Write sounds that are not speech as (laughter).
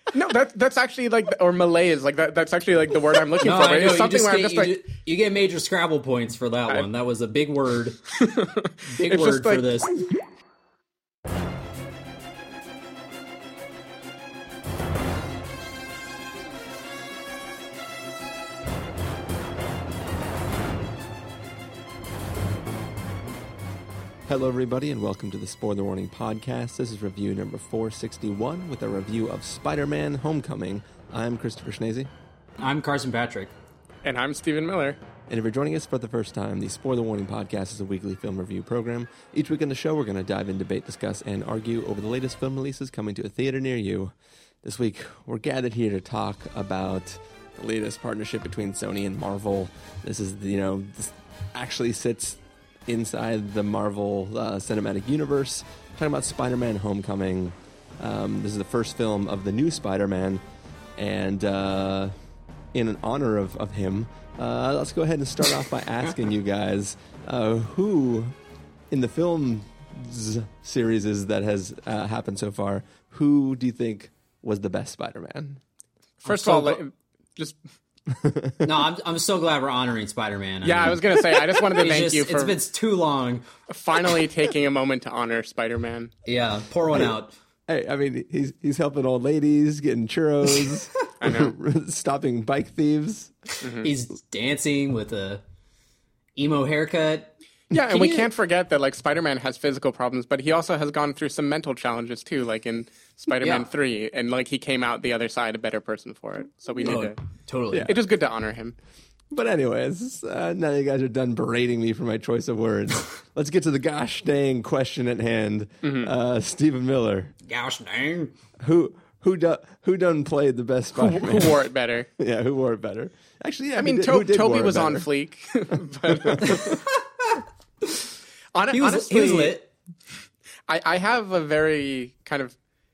no, that that's actually like or malaise. Like that, that's actually like the word I'm looking No, for. Right? It's you something just where I'm get, just you, like, ju- you get major Scrabble points for that one. That was a big word. (laughs) Big word just for like- this. Hello, everybody, and welcome to the Spoiler Warning Podcast. This is review number 461 with a review of Spider Man Homecoming. I'm Christopher Schnese, I'm Carson Patrick. and I'm Stephen Miller. and if you're joining us for the first time, the Spoiler Warning Podcast is a weekly film review program. Each week on the show, we're going to dive in, debate, discuss, and argue over the latest film releases coming to a theater near you. This week, we're gathered here to talk about the latest partnership between Sony and Marvel. This is, you know, this actually sits inside the Marvel uh, Cinematic Universe. Talking about Spider-Man: Homecoming. Um, this is the first film of the new Spider-Man, and uh, in honor of, of him, uh, let's go ahead and start off by asking you guys uh, who in the film series that has uh, happened so far, who do you think was the best Spider-Man? First so of all, gl- like, just No, I'm, I'm so glad we're honoring Spider-Man. yeah, I was gonna say I just wanted to (laughs) It's thank just- you for It's been too long. finally taking a moment to honor Spider-Man. Yeah, pour one out. Hey, I mean, he's he's helping old ladies, getting churros, (laughs) I know. (laughs) stopping bike thieves. Mm-hmm. He's dancing with a emo haircut. Yeah, and Can we you- can't forget that like Spider-Man has physical problems, but he also has gone through some mental challenges too, like in Spider-Man Yeah. Three, and like he came out the other side a better person for it. So we need Oh, to. totally. It is good to honor him. But anyways, uh, now you guys are done berating me for my choice of words. (laughs) Let's get to the gosh dang question at hand. Uh, Stephen Miller, Gosh dang. who who do, who done played the best Spider-Man? who wore it better? (laughs) yeah, who wore it better? Actually, yeah, I mean, did, to- who did Tobey wore it was on fleek, (laughs) but Hon- He was, honestly, he was lit. I, I have a very kind of